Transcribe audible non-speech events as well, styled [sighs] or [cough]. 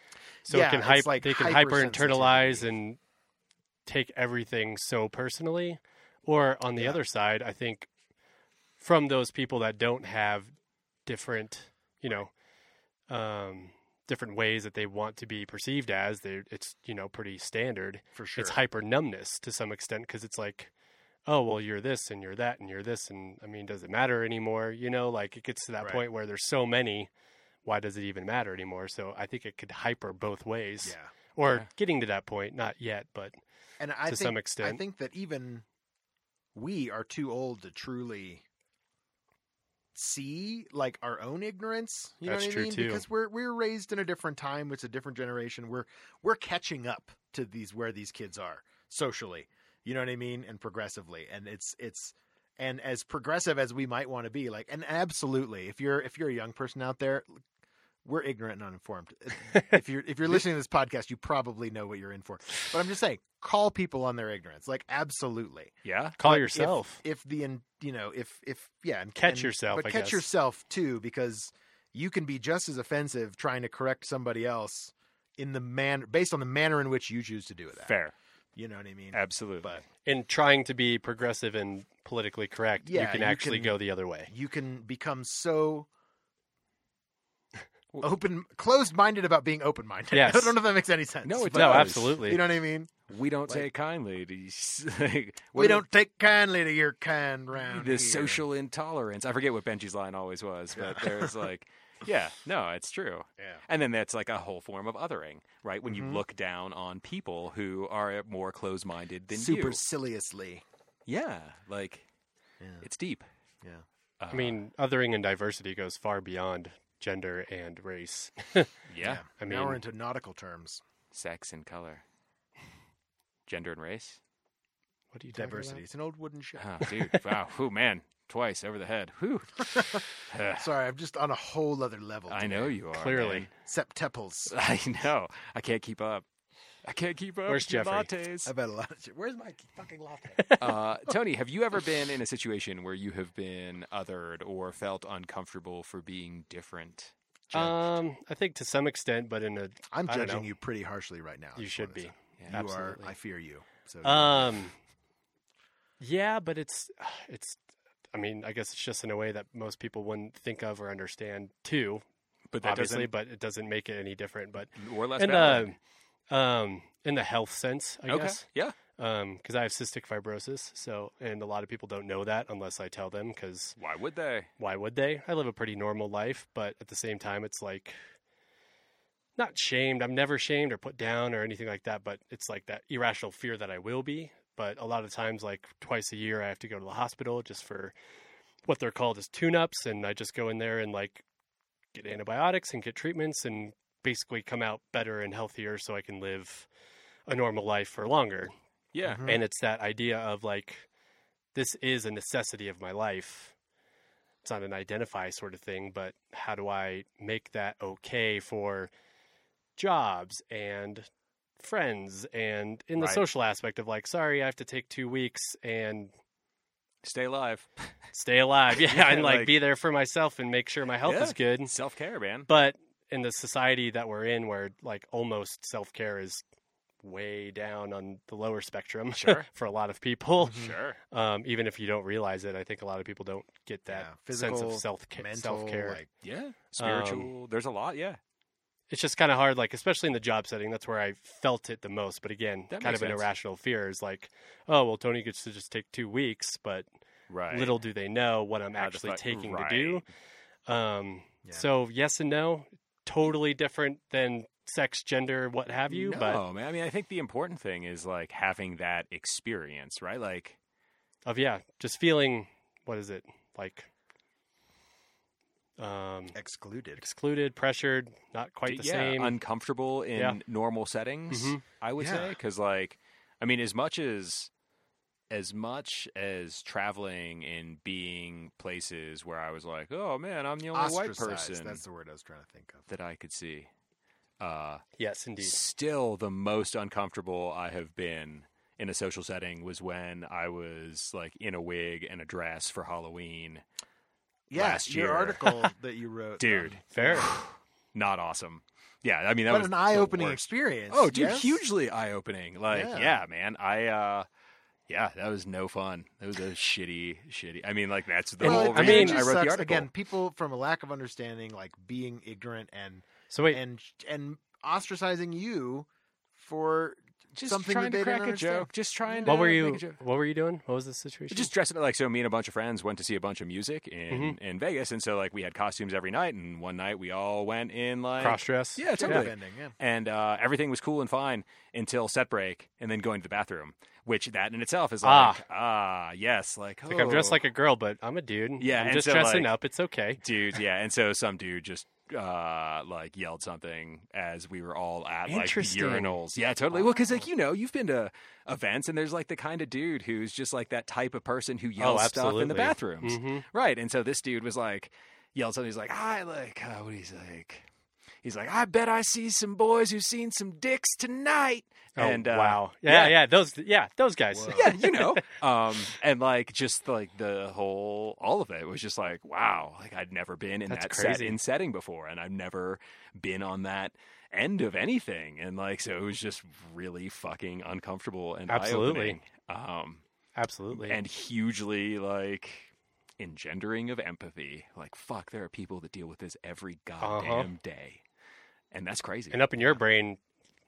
So Yeah, it can it's hype, like they can hyper internalize hypersensitivity. and take everything so personally. Or on the Yeah. other side, I think from those people that don't have different, you know, um, different ways that they want to be perceived as, they it's you know pretty standard. for sure It's hyper numbness to some extent because it's like, oh well, you're this and you're that and you're this and I mean, does it matter anymore? You know, like it gets to that Right. point where there's so many, why does it even matter anymore? So I think it could hyper both ways, yeah or Yeah. getting to that point, not yet, but and i to think some extent. I think that even we are too old to truly see like our own ignorance. You That's know what true, I mean? too. Because we're we're raised in a different time. It's a different generation. We're we're catching up to these where these kids are socially. You know what I mean? And progressively. And it's it's and as progressive as we might want to be, like and absolutely, if you're if you're a young person out there, we're ignorant and uninformed. [laughs] if you're if you're listening to this podcast, you probably know what you're in for. But I'm just saying, call people on their ignorance. Like absolutely. yeah, call But if- yourself. If, the in you know, if if yeah, and Catch and- yourself, But I catch guess. yourself too, because you can be just as offensive trying to correct somebody else in the man based on the manner in which you choose to do it. fair, You know what I mean? absolutely. But in trying to be progressive and politically correct, Yeah, you can you actually can- go the other way. you can become [laughs] so open closed minded about being open minded. [laughs] Yes. I don't know if that makes any sense. No, it does. but, no, Because- absolutely. You know what I mean? We don't Like- take kindly [laughs] to s- like, We what- don't take kindly to your kind round the here. social intolerance. I forget what Benji's line always was, but there's [laughs] like, yeah, no, it's true. Yeah. And then that's like a whole form of othering, right? When Mhm. you look down on people who are more closed-minded than you. superciliously. Yeah, like Yeah. it's deep. Yeah. Uh, I mean, othering and diversity goes far beyond gender and race. [laughs] Uh, yeah, I now we're mean, into nautical terms. sex and color, gender and race. what do you talking about? Diversity. It's an old wooden ship. Oh, dude, wow, whoo, man, twice over the head. Whoo. Uh, Sorry, I'm just on a whole other level. I Uh, know you are. Clearly. man. Septeples. [laughs] I know. I can't keep up. I can't keep up. Where's with your Jeffrey? lattes. I've had a lot of shit. Where's my fucking [laughs] latte? uh, Tony, have you ever been in a situation where you have been othered or felt uncomfortable for being different? Um, I think to some extent, but in a I'm I don't judging know. you pretty harshly right now. I you just should wanna be. say. Yeah, You absolutely. are. I fear you. So Uh, Um, yeah, but it's it's. I mean, I guess it's just in a way that most people wouldn't think of or understand too, But that obviously. But it doesn't make it any different. But doesn't or less in valid. the um in the health sense, I okay. guess, Yeah. um, because I have cystic fibrosis, so and a lot of people don't know that unless I tell them, because Why would they? why would they? I live a pretty normal life, but at the same time, it's like not shamed. I'm never shamed or put down or anything like that, but it's like that irrational fear that I will be. But a lot of times, like twice a year, I have to go to the hospital just for what they're called as tune ups. And I just go in there and like get antibiotics and get treatments and basically come out better and healthier so I can live a normal life for longer Yeah. Mhm. and it's that idea of like this is a necessity of my life it's not an identify sort of thing but how do i make that okay for jobs and friends and in the Right. social aspect of like sorry i have to take two weeks and Stay alive. stay alive [laughs] yeah, Yeah, and like, like- be there for myself and make sure my health Yeah. is good Self care, [laughs] man. but in the society that we're in where like almost self-care is way down on the lower spectrum Sure. [laughs] Mm-hmm. for a lot of people Sure. um, even if you don't realize it. I think a lot of people don't get that Yeah, physical, sense of self mental, self care. like, Yeah. um, Spiritual. there's a lot. Yeah. it's just kind of hard, like especially in the job setting. That's where I felt it the most. But again, That kind makes of an sense. irrational fear is like, oh well, Tony gets to just take two weeks, but Right. little do they know what I'm How the actually fuck- taking right. to do. Um, Yeah. So yes and no, totally different than sex, gender, what have you. no, But Oh, man. I mean, I think the important thing is like having that experience, right? Like, of yeah, just feeling what is it like? Um, excluded. excluded, pressured, not quite the yeah, same. uncomfortable in Yeah. normal settings. Mhm. I would Yeah. say because, like, I mean, as much as as much as traveling and being places where I was like, oh man, I'm the only white Ostracized, person That's the word I was trying to think of. that I could see. Uh, yes, indeed. still, the most uncomfortable I have been in a social setting was when I was like in a wig and a dress for Halloween. Yeah, Last year. your [laughs] article that you wrote, Dude, um, [sighs] Fair. not awesome. Yeah, I mean that but was an the eye-opening worst. experience. Oh, dude, yes? hugely eye opening. Like, Yeah. yeah. man. I, uh, yeah, that was no fun. That was a shitty, shitty. I mean, like, that's the And Well, whole it- I I mean, it reason mean, just I wrote sucks. the article. again. People from a lack of understanding, like being ignorant and So wait, and and ostracizing you for just something trying that they to crack didn't a joke. Just trying to. what were uh, make you? a joke. What were you doing? What was the situation? Just dressing up like so. Me and a bunch of friends went to see a bunch of music in in Vegas, and so like we had costumes every night. And one night we all went in like cross dress. Yeah, Sort totally. of ending. Yeah. and uh, everything was cool and fine until set break, and then going to the bathroom, which that in itself is Ah. like ah, yes, like Like I'm dressed oh. like a girl, but I'm a dude. Yeah, I'm and just so, dressing like- up. It's okay. dude yeah and so some dude just uh like yelled something as we were all at like the Interesting. urinals yeah totally well because like you know you've been to events and there's like the kind of dude who's just like that type of person who yells stuff in the absolutely. bathrooms hmm right and so this dude was like yelled something he's like i like uh, what he's like he's like i bet i see some boys who've seen some dicks tonight and uh, Oh, wow. Yeah, yeah. yeah, Those, yeah, those guys. Whoa. yeah, you know. [laughs] Um, and like just like the whole all of it was just like wow, like I'd never been in That's that set crazy. in setting before, and I've never been on that end of anything, and like so it was just really fucking uncomfortable and Absolutely. eye-opening. um, Absolutely. and hugely like engendering of empathy. Like fuck, there are people that deal with this Uh-huh. every goddamn day, and that's crazy. and up in your brain,